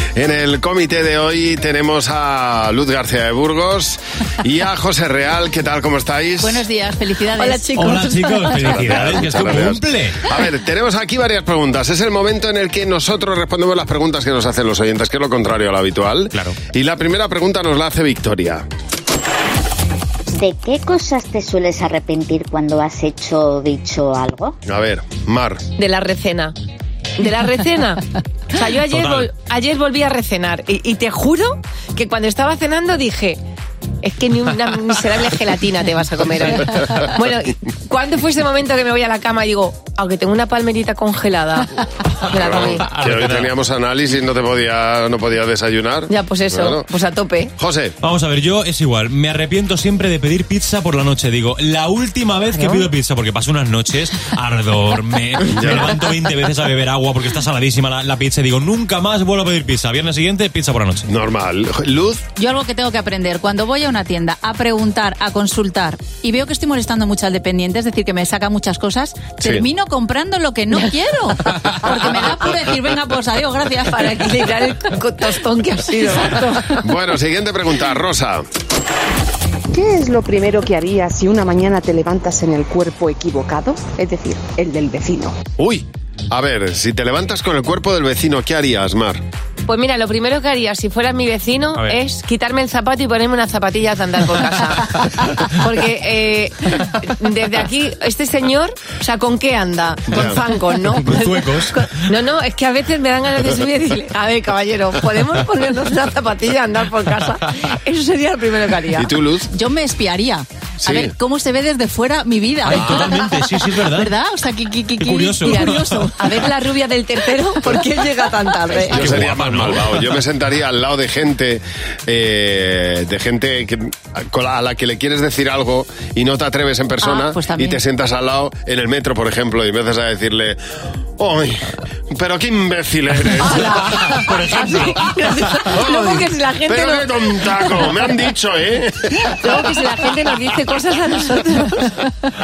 En el comité de hoy tenemos a Luz García de Burgos y a José Real. ¿Qué tal? ¿Cómo estáis? Buenos días, felicidades. Hola, chicos. Hola chicos, felicidades, que es tu Muchas gracias. cumple. A ver, tenemos aquí varias preguntas. Es el momento en el que nosotros respondemos las preguntas que nos hacen los oyentes, que es lo contrario a lo habitual. Claro. Y la primera pregunta nos la hace Victoria. ¿De qué cosas te sueles arrepentir cuando has hecho o dicho algo? A ver, Mar. De la recena. De la recena. O sea, yo ayer, Total. vol- ayer volví a recenar y, y te juro que cuando estaba cenando dije... Es que ni una miserable gelatina te vas a comer hoy. Bueno, ¿cuándo fue ese momento que me voy a la cama y digo, aunque tengo una palmerita congelada, me la comí? Que hoy teníamos análisis, no te podía, no podías desayunar. Ya, pues eso, Claro. pues a tope. José. Vamos a ver, yo es igual. Me arrepiento siempre de pedir pizza por la noche. Digo, la última vez que pido pizza, porque paso unas noches, ardor, me, me levanto 20 veces a beber agua porque está saladísima la, la pizza. Y digo, nunca más vuelvo a pedir pizza. Viernes siguiente, pizza por la noche. Normal. Luz. Yo algo que tengo que aprender, cuando voy a una tienda a preguntar, a consultar y veo que estoy molestando mucho al dependiente, es decir, que me saca muchas cosas, Sí. termino comprando lo que no quiero. Porque me da por decir, venga, pues adiós, gracias. Para equilibrar el co- tostón que ha sido. Bueno, siguiente pregunta, Rosa. ¿Qué es lo primero que harías si una mañana te levantas en el cuerpo equivocado? Es decir, el del vecino. Uy. A ver, si te levantas con el cuerpo del vecino, ¿qué harías, Mar? Pues mira, lo primero que haría si fuera mi vecino A ver. es quitarme el zapato y ponerme una zapatilla de andar por casa. Porque eh, desde aquí, este señor, o sea, ¿con qué anda? Con Ya. zancos, ¿no? Con zuecos. No, no, es que a veces me dan ganas de subir y decirle, a ver, caballero, ¿podemos ponernos una zapatilla y andar por casa? Eso sería lo primero que haría. ¿Y tú, Luz? Yo me espiaría. Sí. A ver cómo se ve desde fuera mi vida. Ay, totalmente, sí, sí, es verdad. ¿Verdad? O sea, que, que- que- Qué curioso. que- curioso. A ver la rubia del tercero, ¿por Ah, qué llega tan tarde? Yo qué sería más guapa, ¿no? malvado. Yo me sentaría al lado de gente, eh, de gente que- con la- a la que le quieres decir algo y no te atreves en persona Ah, pues y también. te sientas al lado en el metro, por ejemplo, y empiezas a decirle, ¡ay! Pero qué imbécil eres. Por ejemplo. Luego que si la gente Pero no- qué tontaco, me han dicho, ¿eh? Luego que si la gente nos dice cosas a nosotros.